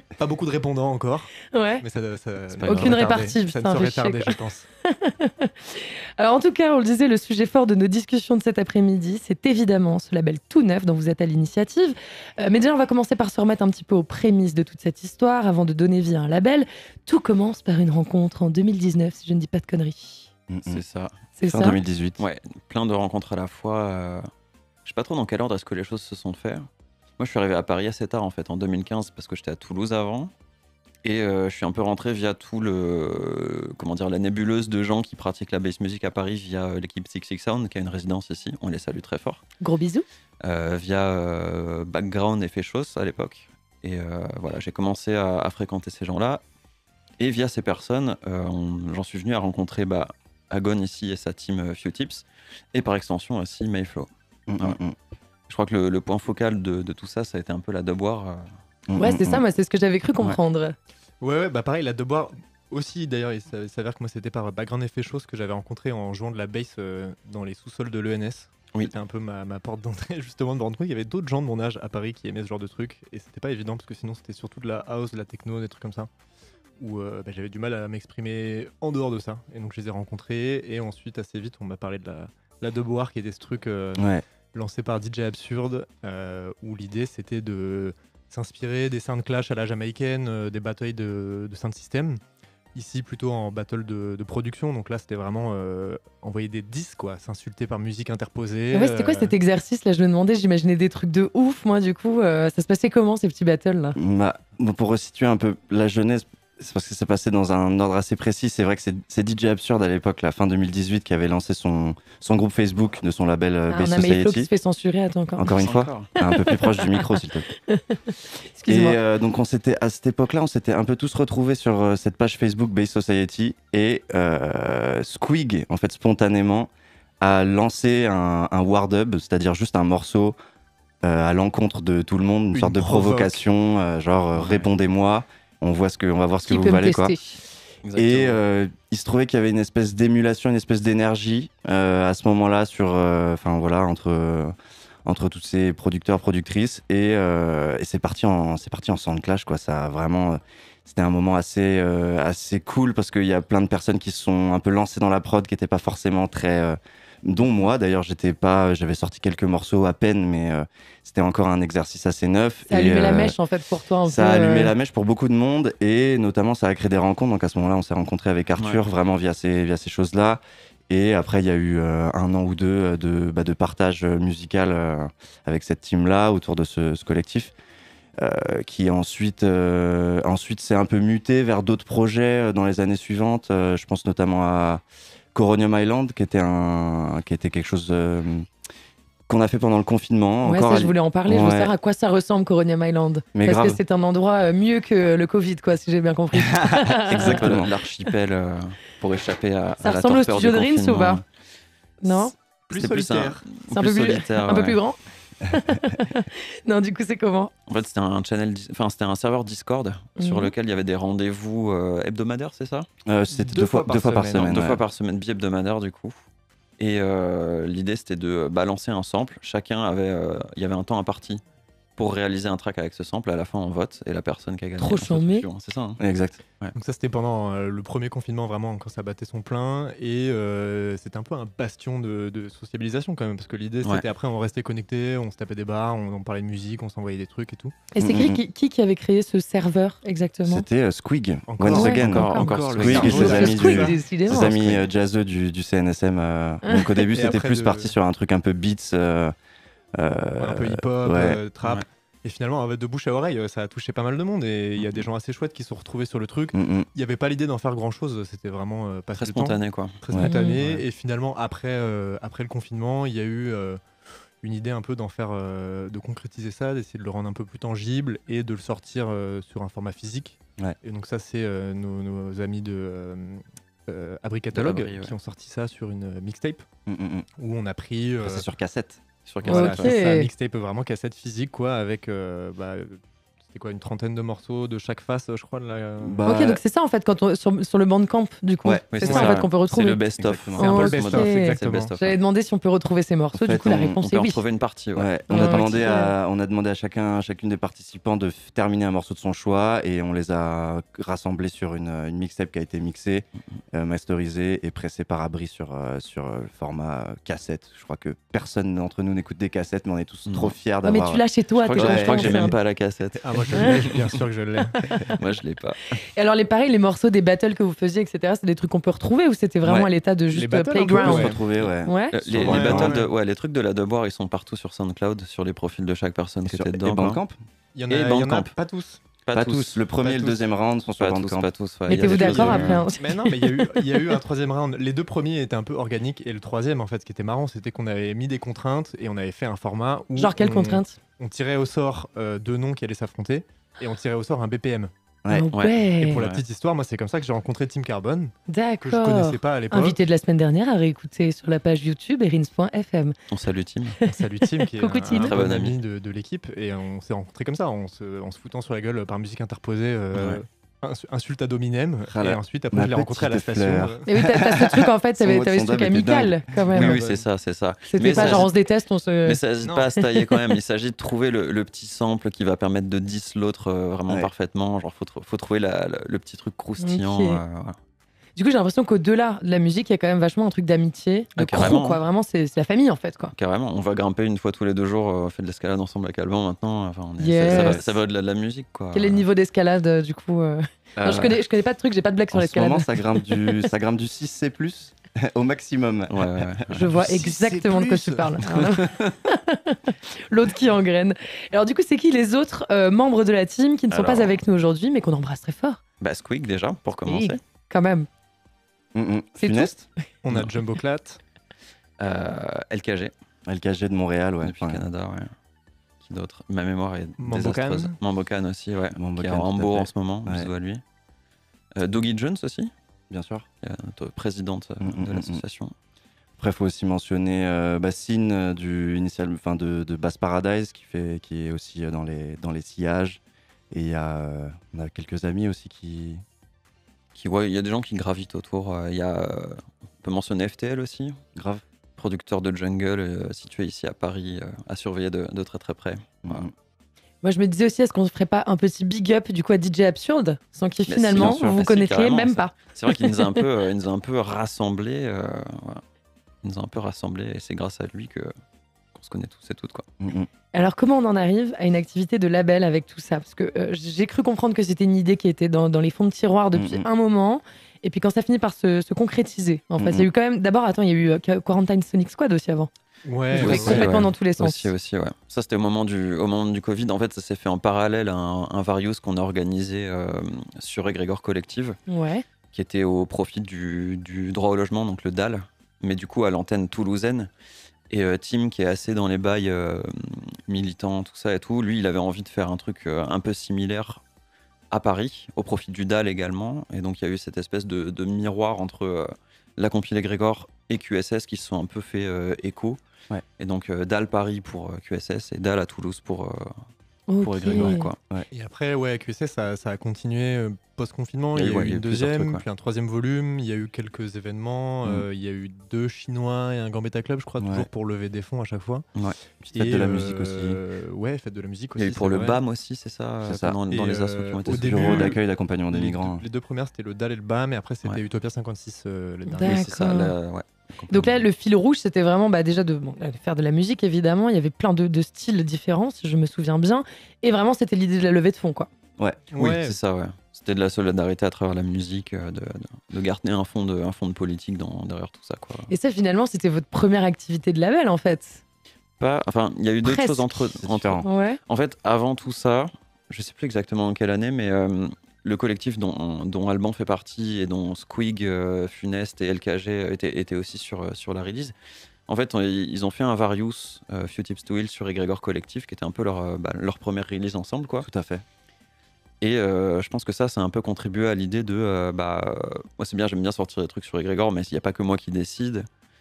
Pas beaucoup de répondants encore, Ouais. mais ça, ça- ça. Aucune répartie, Ça putain, ne tarder, quoi. je pense. Alors en tout cas, on le disait, le sujet fort de nos discussions de cet après-midi, c'est évidemment ce label tout neuf dont vous êtes à l'initiative. Euh, mais déjà, on va commencer par se remettre un petit peu aux prémices de toute cette histoire avant de donner vie à un label. Tout commence par une rencontre en 2019, si je ne dis pas de conneries. Mm. C'est ça. C'est Fin ça 2018. Ouais, plein de rencontres à la fois. euh, Je sais pas trop dans quel ordre est-ce que les choses se sont faites. Moi, je suis arrivé à Paris assez tard, en fait, en 2015, parce que j'étais à Toulouse avant. Et euh, je suis un peu rentré via tout le. Comment dire, la nébuleuse de gens qui pratiquent la bass music à Paris via euh, l'équipe Six Six Sound, qui a une résidence ici. On les salue très fort. Gros bisous. euh, via euh, Background et Féchos à l'époque. Et euh, voilà, j'ai commencé à, à fréquenter ces gens-là. Et via ces personnes, euh, on- j'en suis venu à rencontrer bah, Agon ici et sa team euh, Few Tips, et par extension aussi Mayflow. Mm, mm, mm. Je crois que le, le point focal de, de tout ça, ça a été un peu la dub war. euh, Ouais, c'est ça, moi, c'est ce que j'avais cru comprendre. Ouais, ouais, bah pareil, la Deboire aussi, d'ailleurs, il s'a- il s'avère que moi, c'était par Background Effet Chose que j'avais rencontré en jouant de la bass euh, dans les sous-sols de l'ENS. Oui. C'était un peu ma, ma porte d'entrée, justement, de me rendre compte qu'il y avait d'autres gens de mon âge à Paris qui aimaient ce genre de truc. Et c'était pas évident, parce que sinon, c'était surtout de la house, de la techno, des trucs comme ça. Où euh, bah, j'avais du mal à m'exprimer en dehors de ça. Et donc, je les ai rencontrés. Et ensuite, assez vite, on m'a parlé de la, la Deboire, qui était ce truc euh, Ouais. lancé par DJ Absurde, euh, où l'idée c'était de s'inspirer des sound clash à la jamaïcaine, euh, des batailles de, de sound system. Ici plutôt en battle de, de production, donc là c'était vraiment euh, envoyer des disques, quoi, s'insulter par musique interposée. Ouais, c'était quoi euh, cet exercice là? Je me demandais, j'imaginais des trucs de ouf, moi, du coup. euh, ça se passait comment ces petits battles là? Bah, bon, pour resituer un peu la jeunesse, c'est parce que c'est passé dans un ordre assez précis. C'est vrai que c'est- DJ Absurde à l'époque, la fin 2018, qui avait lancé son, son groupe Facebook de son label euh, Ah, Bass On a Mayflow qui se Society. fait censurer, attends encore. Encore une fois, encore. un peu plus proche du micro, s'il te plaît. Excuse-moi. Et euh, donc on s'était à cette époque-là, on s'était un peu tous retrouvés sur euh, cette page Facebook Bass Society et euh, Squig, en fait spontanément, a lancé un, un war dub, c'est-à-dire juste un morceau euh, à l'encontre de tout le monde, une, Une sorte de provocation, euh, genre euh, Ouais. répondez-moi, on voit ce que, on va voir ce que vous valez quoi. Exactement. Et euh, il se trouvait qu'il y avait une espèce d'émulation, une espèce d'énergie euh, à ce moment-là sur, euh, enfin voilà, entre entre tous ces producteurs, productrices, et, euh, et c'est parti en c'est parti en sound clash quoi. Ça a vraiment, c'était un moment assez euh, assez cool parce qu'il y a plein de personnes qui se sont un peu lancées dans la prod, qui n'étaient pas forcément très euh, dont moi d'ailleurs j'étais pas j'avais sorti quelques morceaux à peine mais euh, c'était encore un exercice assez neuf Ça a et, allumé la euh, mèche en fait pour toi un ça peu, a allumé euh, la mèche pour beaucoup de monde et notamment ça a créé des rencontres. Donc à ce moment-là, on s'est rencontré avec Arthur Ouais. vraiment via ces, via ces choses-là. Et après, il y a eu euh, un an ou deux de, bah, de partage musical euh, avec cette team-là autour de ce, ce collectif. euh, qui ensuite, euh, ensuite s'est un peu muté vers d'autres projets euh, dans les années suivantes. Euh, je pense notamment à Coronium Island, qui était, un, qui était quelque chose euh, qu'on a fait pendant le confinement. Ouais, encore ça, à je voulais en parler. Je veux Ouais. savoir à quoi ça ressemble, Coronium Island. Mais Parce grave. que c'est un endroit euh, mieux que le Covid, quoi, si j'ai bien compris. Exactement. L'archipel euh, pour échapper à, Ça à la ressemble au studio de Reims ou confinement. pas? Non? Plus solitaire. C'est un, peu plus, solitaire, un peu ouais. plus grand? Non, du coup, c'est comment En fait, c'était un channel, enfin c'était un serveur Discord sur Mhm. lequel il y avait des rendez-vous euh, hebdomadaires, c'est ça Euh, C'était Deux deux, fois, fois par deux fois par semaine, semaine. Deux ouais. fois par semaine, bi-hebdomadaire du coup. Et euh, l'idée c'était de balancer un sample. Chacun avait, euh, il y avait un temps imparti pour réaliser un track avec ce sample. À la fin, on vote et la personne qui a gagné. Trop chambé. suivant. C'est ça. hein Exact. Donc ça c'était pendant euh, le premier confinement vraiment quand ça battait son plein et euh, c'était un peu un bastion de, de sociabilisation quand même parce que l'idée Ouais. c'était après on restait connecté, on se tapait des bars, on, on parlait de musique, on s'envoyait des trucs et tout. Et c'est qui, qui qui avait créé ce serveur exactement? C'était euh, Squig. Encore. Once Ouais, again. encore, encore encore Squig et ses amis, Squid, du, décidément. ses amis Squig. euh, jazzeux du, du CNSM. euh. Donc au début, c'était plus de- parti sur un truc un peu beats. Euh, un peu hip-hop, ouais. euh, trap. Ouais. Et finalement, de bouche à oreille, euh, ça a touché pas mal de monde et il y a des gens assez chouettes qui se sont retrouvés sur le truc. mm, mm. Il n'y avait pas l'idée d'en faire grand chose, c'était vraiment euh, passer Très temps. spontané quoi. très Ouais. spontané. Ouais. Et finalement, après, euh, après le confinement, il y a eu euh, une idée un peu d'en faire, euh, de concrétiser ça, d'essayer de le rendre un peu plus tangible et de le sortir euh, sur un format physique. Ouais. Et donc ça, c'est euh, nos, nos amis de euh, euh, Abri Catalogue Abri, ouais. qui ont sorti ça sur une mixtape Mm, mm, mm. où on a pris. euh, C'est sur cassette. Sur cassette, ok. ouais. c'est ça, mixtape vraiment cassette physique quoi, avec euh, bah, c'était quoi, une trentaine de morceaux de chaque face, je crois. de la- Bah, Ok, donc c'est ça en fait quand on- sur, sur le bandcamp du coup. Ouais, oui, c'est c'est ça, en fait qu'on peut C'est retrouver. le. C'est un peu le Ok. best-of, C'est exactement. le best-of. J'avais demandé si on peut retrouver ces morceaux, En du fait, coup la on- réponse on est peut oui. retrouver une partie. Ouais. Ouais, on, Ouais. a demandé à, on a demandé à chacun, chacune des participants de f- terminer un morceau de son choix et on les a rassemblés sur une, une mixtape qui a été mixée, euh, masterisée et pressée par Abri sur, euh, sur euh, le format euh, cassette. Je crois que personne d'entre nous n'écoute des cassettes, mais on est tous Non. trop fiers Ah, mais d'avoir. tu l'as chez toi, Je crois que j'ai- même c'est pas la cassette. Moi je l'ai, bien sûr que je l'ai. Moi, je l'ai pas. Et alors, les pareils, les morceaux des battles que vous faisiez, etc., c'est des trucs qu'on peut retrouver ou c'était vraiment Ouais. à l'état de Les juste battles, On playground? se ouais. retrouver, ouais. Ouais. Euh, Les, les battles ouais. de, ouais, les trucs de la Devoir, ils sont partout sur SoundCloud, sur les profils de chaque personne qui Sur- était et dedans. quoi. Bandcamp? Il y en Et a, il y en a Bandcamp. pas tous. Pas, tous. Le premier Pas et le deuxième round sont sur Pas tous, Bandcamp. pas tous. ouais. Mettez-vous d'accord après. hein. Mais non, mais il y, a eu, il y a eu un troisième round. Les deux premiers étaient un peu organiques et le troisième, en fait, ce qui était marrant, c'était qu'on avait mis des contraintes et on avait fait un format où Genre, quelle on, contrainte on tirait au sort euh, deux noms qui allaient s'affronter et on tirait au sort un BPM. Ouais. Ah Ouais. Et pour la petite histoire, moi, c'est comme ça que j'ai rencontré Tim Carbone, que je D'accord. connaissais pas à l'époque. Invité de la semaine dernière à réécouter sur la page YouTube erins.fm. On salue Tim. Salut Tim, qui est Coucou, un, Tim. un Très bon ami. ami de, de l'équipe. Et on s'est rencontrés comme ça, en se, en se foutant sur la gueule par musique interposée, euh, Ouais. Ins- insulte ad hominem. Ah et ensuite, après, ma je l'ai rencontré à la station. fleur. Mais oui, t'as ce truc en fait, t'avais t'avais ce truc amical quand même. Oui, c'est ça, c'est ça. C'était Mais pas ça- genre on se déteste, on se. Mais ça n'hésite pas à se tailler quand même. Il s'agit de trouver le, le petit sample qui va permettre de 10 l'autre euh, vraiment Ouais. parfaitement. Genre, faut, tr- faut trouver la- la- le petit truc croustillant. Ok. euh, voilà. Du coup, j'ai l'impression qu'au-delà de la musique, il y a quand même vachement un truc d'amitié, de Ah, crew, quoi. Vraiment, c'est la famille en fait, quoi. Carrément, on va grimper une fois tous les deux jours, euh, on fait de l'escalade ensemble avec Alban maintenant. Enfin, on est- Yes. ça, ça va, au-delà de la musique. Quoi. Quel est le niveau d'escalade euh, du coup euh? Non, je connais, je connais pas de truc, j'ai pas de blague sur En ce l'escalade. moment, ça grimpe du, ça grimpe du 6C+, au maximum. Ouais, ouais, ouais. Je vois Si exactement de quoi tu parles. L'autre qui engraine. Alors du coup, c'est qui les autres euh, membres de la team qui ne sont Alors- pas avec nous aujourd'hui, mais qu'on embrasse très fort, Bah, Squeak déjà, pour commencer. Oui. quand même. Mm, mm. C'est Funeste, On a Non. Jumbo Clat. Euh, LKG, LKG de Montréal, ouais. depuis le Enfin, Canada, ouais. Qui d'autre? Ma mémoire est Mambo désastreuse. Khan. Mambocan aussi, ouais. Mambo qui est tout Hambourg fait. en ce moment, Ouais. bisous à lui. Euh, Doggy Jones aussi, bien sûr. qui est notre présidente euh, Mm, de l'association. Après, il faut aussi mentionner euh, Bassine euh, du initial, enfin de, de Bass Paradise qui fait, qui est aussi euh, dans les dans les sillages. Et il y a, euh, on a quelques amis aussi qui. Qui, ouais, il y a des gens qui gravitent autour. euh, Il y a, euh, on peut mentionner FTL aussi, Grave. producteur de jungle euh, situé ici à Paris, euh, à surveiller de, de très très près. Voilà. Mm, Moi, je me disais aussi, est-ce qu'on ne ferait pas un petit big up du coup à DJ Absurde, sans qui Mais si, finalement sûr. vous vous si, connaîtriez même pas. C'est vrai qu'il nous a un peu, euh, il nous a un peu rassemblés. euh, voilà. Il nous a un peu rassemblés et c'est grâce à lui que se connaît tous et toutes quoi. mm, mm. Alors, comment on en arrive à une activité de label avec tout ça? Parce que euh, j'ai cru comprendre que c'était une idée qui était dans, dans les fonds de tiroir depuis Mhm. un moment. Et puis quand ça finit par se, se concrétiser, en fait, il y a eu quand même. D'abord, attends, il y a eu euh, Quarantine Sonic Squad aussi avant. Ouais, complètement ouais. dans tous les sens. Aussi, aussi, ouais. Ça, c'était au moment du, au moment du Covid. En fait, ça s'est fait en parallèle à un, un Various qu'on a organisé euh, sur Egrégor Collective, Ouais. qui était au profit du, du droit au logement, donc le DAL, mais du coup à l'antenne toulousaine. Et euh, Tim, qui est assez dans les bails euh, militants, tout ça et tout, lui, il avait envie de faire un truc euh, un peu similaire à Paris, au profit du DAL également. Et donc, il y a eu cette espèce de, de miroir entre la compilée Grégor et QSS qui se sont un peu fait écho. Ouais. Et donc, DAL Paris pour QSS et DAL à Toulouse pour, euh, pour Ok. Egrégor, quoi. Et après, ouais, QSS, ça, ça a continué euh, post-confinement. Il y Il a eu- ouais, il une deuxième, trucs, puis un troisième volume. Il y a eu quelques événements. Mm. euh, il y a eu deux Chinois et un Gambetta Club, je crois, Ouais. toujours pour lever des fonds à chaque fois. Petite fête Et, de la musique aussi. euh, Ouais, fête de la musique Il y aussi. a eu pour le vrai. BAM aussi, c'est ça, C'est euh, ça. Dans, les assos euh, qui ont été au début, d'accueil d'accompagnement des migrants. les deux premières, c'était le DAL et le BAM, et après, c'était. Utopia 56, euh, les derniers. C'est ça. Donc là, le fil rouge, c'était vraiment bah, déjà de, bon, de faire de la musique, évidemment. Il y avait plein de, de styles différents, si je me souviens bien. Et vraiment, c'était l'idée de la levée de fonds, quoi. Oui, Ouais. c'est ça, ouais. C'était de la solidarité à travers la musique, euh, de, de, de garder un fond de, un fond de politique dans, derrière tout ça, quoi. Et ça, finalement, c'était votre première activité de label, en fait. Pas, enfin, il y a eu d'autres choses entre, entre-. Ouais. En fait, avant tout ça, je sais plus exactement en quelle année, mais euh, le collectif dont, dont Alban fait partie et dont Squig, euh, Funeste et LKG étaient, étaient aussi sur, euh, sur la release. En fait, on- ils ont fait un Various, euh, Few Tips to Heal sur Egregor Collective, qui était un peu leur, bah, leur première release ensemble, quoi. Tout à fait. Et euh, je pense que ça, ça a un peu contribué à l'idée de, euh, bah, moi c'est bien, j'aime bien sortir des trucs sur Egregor, mais il n'y a pas que moi qui décide.